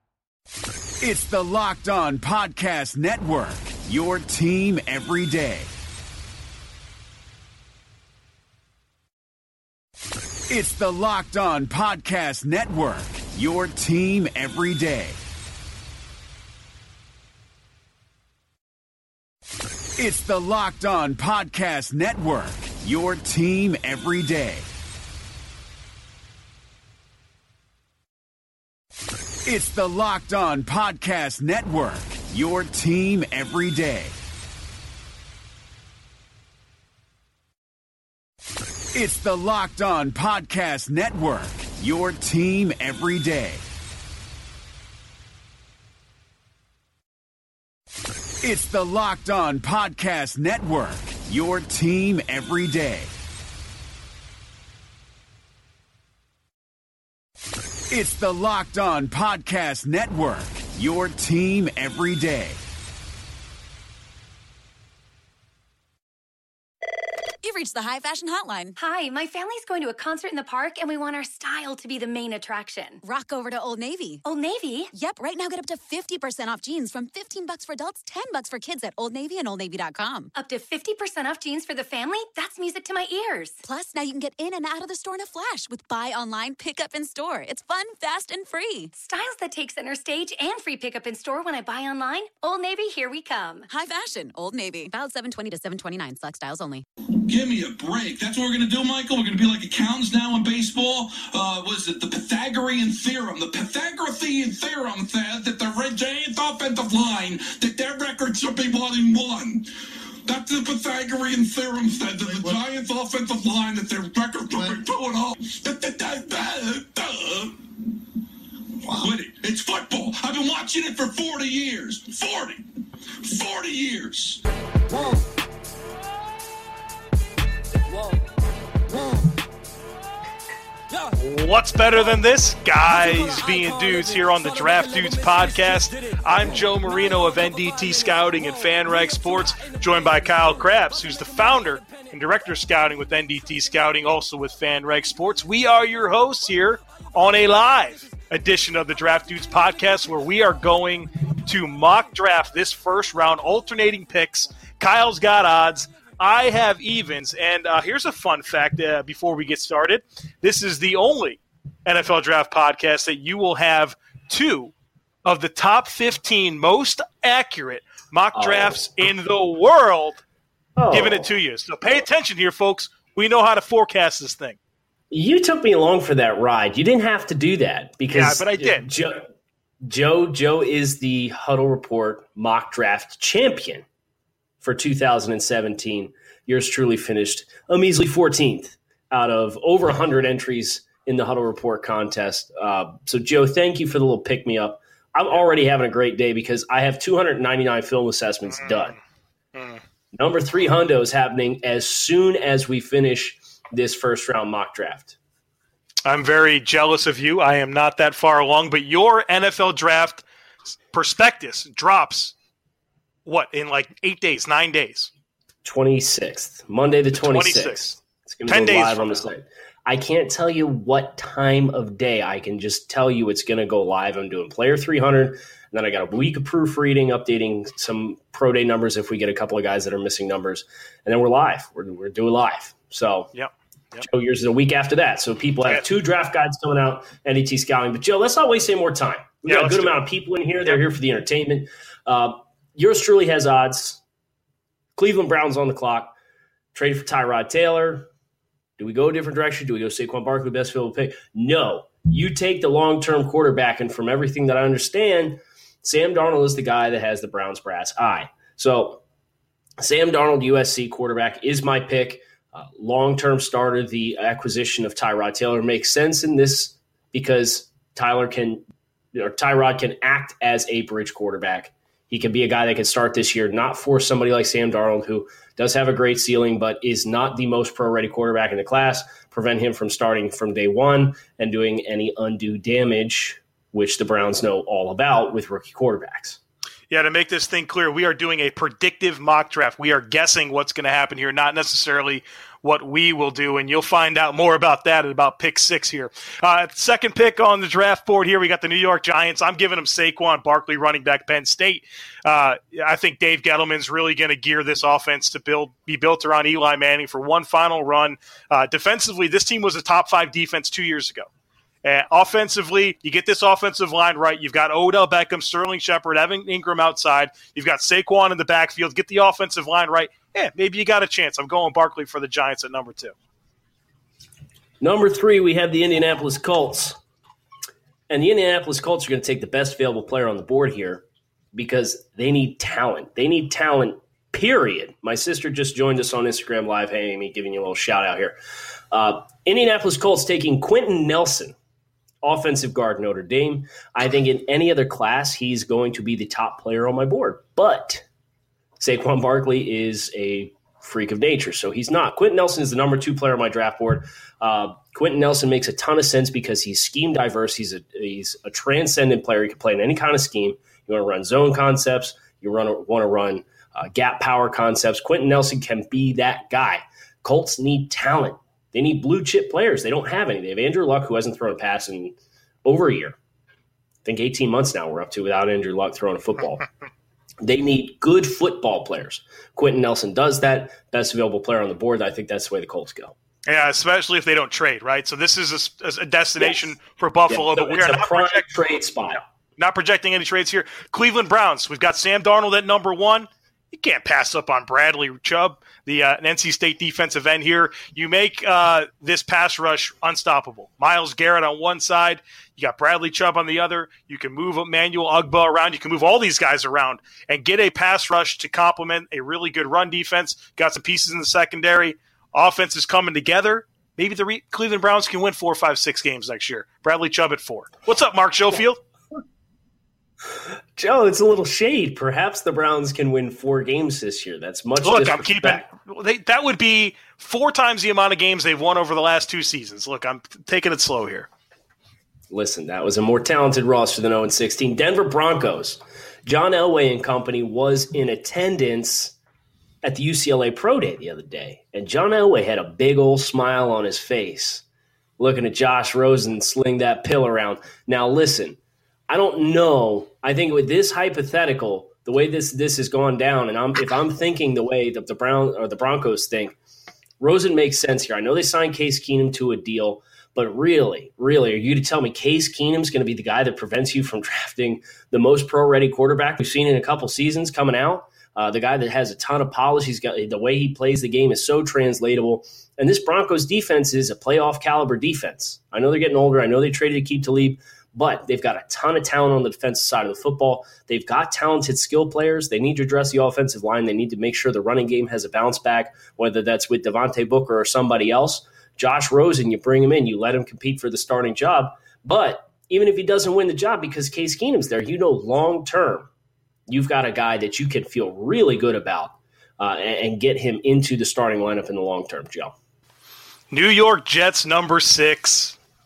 It's the Locked On Podcast Network, your team every day. It's the Locked On Podcast Network, your team every day. It's the Locked On Podcast Network, your team every day. It's the Locked On Podcast Network, your team every day. It's the Locked On Podcast Network, your team every day. It's the Locked On Podcast Network, your team every day. It's the Locked On Podcast Network, your team every day. Reached the high fashion hotline. Hi, my family's going to a concert in the park and we want our style to be the main attraction. Rock over to Old Navy. Old Navy? Yep, right now get up to 50% off jeans from 15 bucks for adults, 10 bucks for kids at Old Navy and OldNavy.com. Up to 50% off jeans for the family? That's music to my ears. Plus, now you can get in and out of the store in a flash with buy online, pick up in store. It's fun, fast, and free. Styles that take center stage and free pickup in store when I buy online? Old Navy, here we come. High fashion, Old Navy. Valid 720 to 729, select styles only. Give me a break. That's what we're going to do, Michael. We're going to be like accountants now in baseball. Uh, was it the Pythagorean theorem? The Pythagorean theorem said that the Red Giants offensive line, that their record should be one and one. That's the Pythagorean theorem said that the Giants offensive line, that their record should be two and all. oh. Woody, it's football. I've been watching it for 40 years. 40. 40 years. What's better than this? Guys being dudes here on the Draft Dudes podcast. I'm Joe Marino of NDT Scouting and FanRag Sports, joined by Kyle Crabbs, who's the founder and director of scouting with NDT Scouting, also with FanRag Sports. We are your hosts here on a live edition of the Draft Dudes podcast where we are going to mock draft this first round, alternating picks. Kyle's got odds. I have evens. And uh, here's a fun fact uh, before we get started this is the only NFL draft podcast that you will have two of the top 15 most accurate mock drafts in the world giving it to you. So pay attention here, folks. We know how to forecast this thing. You took me along for that ride. You didn't have to do that because Yeah, but I did. Joe, Joe, Joe is the Huddle Report mock draft champion for 2017. Yours truly finished a measly 14th out of over 100 entries in the Huddle Report contest. Uh, so, Joe, thank you for the little pick me up. I'm already having a great day because I have 299 film assessments done. Number three hundo is happening as soon as we finish this first round mock draft. I'm very jealous of you. I am not that far along, but your NFL draft prospectus drops what in like eight days, nine days. 26th, Monday the 26th. 26th. It's going to 10 go days live on the site. I can't tell you what time of day. I can just tell you it's going to go live. I'm doing Player 300, and then I got a week of proofreading, updating some pro day numbers if we get a couple of guys that are missing numbers, and then we're live. We're, we're doing live. So Yep. Yep. Joe, yours is a week after that. So people have two draft guides coming out, NDT scouting. But Joe, let's not waste any more time. We Yeah, got a good amount of people in here. They're here for the entertainment. Uh, yours truly has odds. Cleveland Browns on the clock. Trade for Tyrod Taylor. Do we go a different direction? Do we go Saquon Barkley, best field pick? No. You take the long term quarterback, and from everything that I understand, Sam Darnold is the guy that has the Browns brass eye. So Sam Darnold, USC quarterback, is my pick. Uh, long term starter, the acquisition of Tyrod Taylor makes sense in this because Tyler can, or Tyrod can act as a bridge quarterback. He can be a guy that can start this year, not for somebody like Sam Darnold, who does have a great ceiling, but is not the most pro ready quarterback in the class. Prevent him from starting from day one and doing any undue damage, which the Browns know all about with rookie quarterbacks. Yeah, to make this thing clear, we are doing a predictive mock draft. We are guessing what's going to happen here, not necessarily what we will do, and you'll find out more about that at about pick six here. Uh, second pick on the draft board here, we got the New York Giants. I'm giving them Saquon Barkley, running back Penn State. Uh, I think Dave Gettleman's really going to gear this offense to build be built around Eli Manning for one final run. Uh, defensively, this team was a top five defense two years ago. Uh, offensively, you get this offensive line right. You've got Odell Beckham, Sterling Shepard, Evan Engram outside. You've got Saquon in the backfield. Get the offensive line right. Yeah, maybe you got a chance. I'm going Barkley for the Giants at number two. Number three, we have the Indianapolis Colts. And the Indianapolis Colts are going to take the best available player on the board here because they need talent. They need talent, period. My sister just joined us on Instagram Live. Hey, Amy, giving you a little shout out here. Uh, Indianapolis Colts taking Quenton Nelson offensive guard Notre Dame. I think in any other class, he's going to be the top player on my board. But Saquon Barkley is a freak of nature, so he's not. Quenton Nelson is the number two player on my draft board. Uh, Quenton Nelson makes a ton of sense because he's scheme diverse. He's a he's a transcendent player. He can play in any kind of scheme. You want to run zone concepts. You run want to run uh, gap power concepts. Quenton Nelson can be that guy. Colts need talent. They need blue chip players. They don't have any. They have Andrew Luck, who hasn't thrown a pass in over a year. I think 18 months now we're up to without Andrew Luck throwing a football. they need good football players. Quenton Nelson does that. Best available player on the board. I think that's the way the Colts go. Yeah, especially if they don't trade, right? So this is a, a destination yes. for Buffalo, yeah, so but we are not project trade spot. Not projecting any trades here. Cleveland Browns. We've got Sam Darnold at number one. You can't pass up on Bradley Chubb the uh, NC State defensive end here. You make uh, this pass rush unstoppable. Myles Garrett on one side, you got Bradley Chubb on the other. You can move Emmanuel Ogbah around. You can move all these guys around and get a pass rush to complement a really good run defense. Got some pieces in the secondary. Offense is coming together. Maybe the Re- Cleveland Browns can win four, five, six games next year. Bradley Chubb at four. What's up, Mark Schofield? Joe, it's a little shade. Perhaps the Browns can win four games this year. That's much. Look, I'm keeping. They, that would be four times the amount of games they've won over the last two seasons. Look, I'm taking it slow here. Listen, that was a more talented roster than 0 16. Denver Broncos. John Elway and company was in attendance at the UCLA Pro Day the other day, and John Elway had a big old smile on his face, looking at Josh Rosen sling that pill around. Now, listen I don't know. I think with this hypothetical, the way this this has gone down, and I'm if I'm thinking the way that the Brown or the Broncos think, Rosen makes sense here. I know they signed Case Keenum to a deal, but really, really, are you to tell me Case Keenum's going to be the guy that prevents you from drafting the most pro-ready quarterback we've seen in a couple seasons coming out? Uh, the guy that has a ton of polish. He's got the way he plays the game is so translatable. And this Broncos defense is a playoff caliber defense. I know they're getting older. I know they traded Aqib Talib but they've got a ton of talent on the defensive side of the football. They've got talented skill players. They need to address the offensive line. They need to make sure the running game has a bounce back, whether that's with Devontae Booker or somebody else. Josh Rosen, you bring him in, you let him compete for the starting job. But even if he doesn't win the job because Case Keenum's there, you know long term, you've got a guy that you can feel really good about uh, and, and get him into the starting lineup in the long term, Joe. New York Jets number six.